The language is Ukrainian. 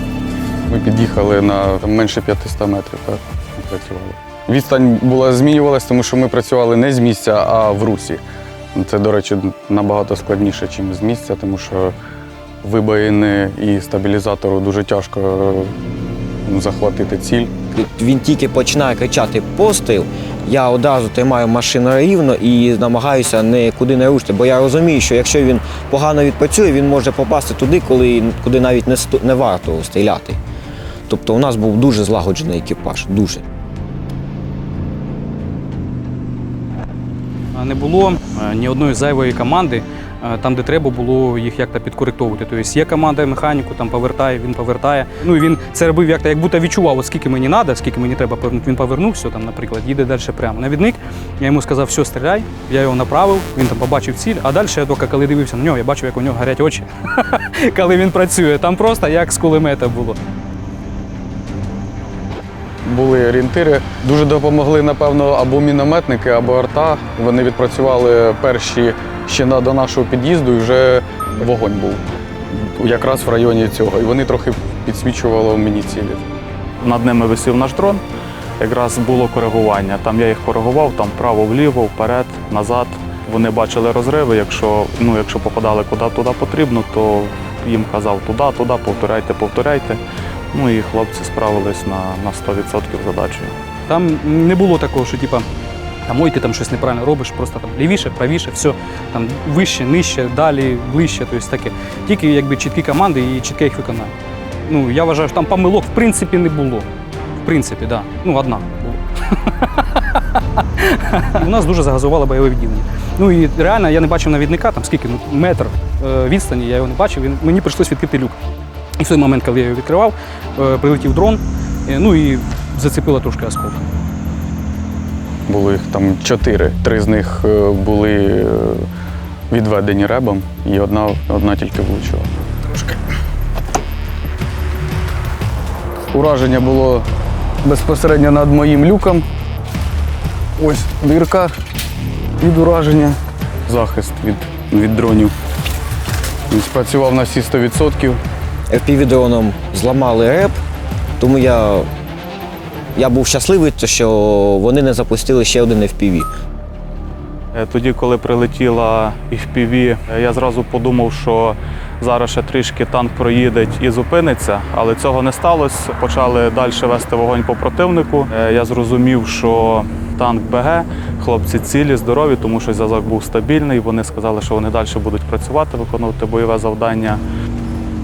Ми під'їхали на менше 500 метрів, так, працювали. Відстань була змінювалась, тому що ми працювали не з місця, а в русі. Це, до речі, набагато складніше, ніж з місця, тому що вибоїни і стабілізатору дуже тяжко захватити ціль. Він тільки починає кричати постріл. Я одразу тримаю машину рівно і намагаюся нікуди не рушити, бо я розумію, що якщо він погано відпрацює, він може попасти туди, коли, куди навіть не, не варто стріляти. Тобто у нас був дуже злагоджений екіпаж, дуже. Не було е, ні одної зайвої команди, е, там, де треба було їх як-то підкоректовувати. Тобто є команда механіку, там повертає, він повертає. Ну і він це робив як-то, як будто відчував, от скільки мені треба, скільки мені треба повернути. Він повернув, все, там, наприклад, їде далі прямо. Навідник, я йому сказав, все, стріляй, я його направив, він там побачив ціль, а далі я тільки коли дивився на нього, я бачив, як у нього горять очі, коли він працює. Там просто як з кулемета було. Були орієнтири. Дуже допомогли, напевно, або мінометники, або арта. Вони відпрацювали перші ще до нашого під'їзду, і вже вогонь був якраз в районі цього. І вони трохи підсвічували мені цілі. Над ними висів наш дрон. Якраз було коригування. Там я їх коригував, там вправо-вліво, вперед, назад. Вони бачили розриви. Якщо, ну, якщо попадали куди туди потрібно, то їм казав туди, туди, повторяйте, повторяйте. Ну і хлопці справились на, на 100% з задачею. Там не було такого, що типа. Там ой, ти там щось неправильно робиш, просто там лівіше, правіше, все, там вище, нижче, далі, ближче, тобто таке. Тільки якби чіткі команди і чітке їх виконання. Ну, я вважаю, що там помилок в принципі не було. В принципі, так. Да. Ну, одна була. У нас дуже загазувало бойове відділення. Ну і реально я не бачив навідника, там скільки, ну, метр е, відстані, я його не бачив. Він, мені прийшлось відкрити люк. І в той момент, коли я його відкривав, е, прилетів дрон, е, ну і зацепило трошки осколком. Було їх там чотири. Три з них е, були відведені ребом, і одна, одна тільки влучила. Трошки. Ураження було безпосередньо над моїм люком. Ось дирка від ураження. Захист від, від дронів. Він спрацював на всі 100%. FPV-дроном зламали реп, тому я, я був щасливий, що вони не запустили ще один FPV. Е, Тоді, коли прилетіла FPV, е, я зразу подумав, що зараз ще трішки танк проїде і зупиниться, але цього не сталося. Почали далі вести вогонь по противнику. Е, Я зрозумів, що танк БГ, хлопці цілі, здорові, тому що зв'язок був стабільний. Вони сказали, що вони далі будуть працювати, виконувати бойове завдання.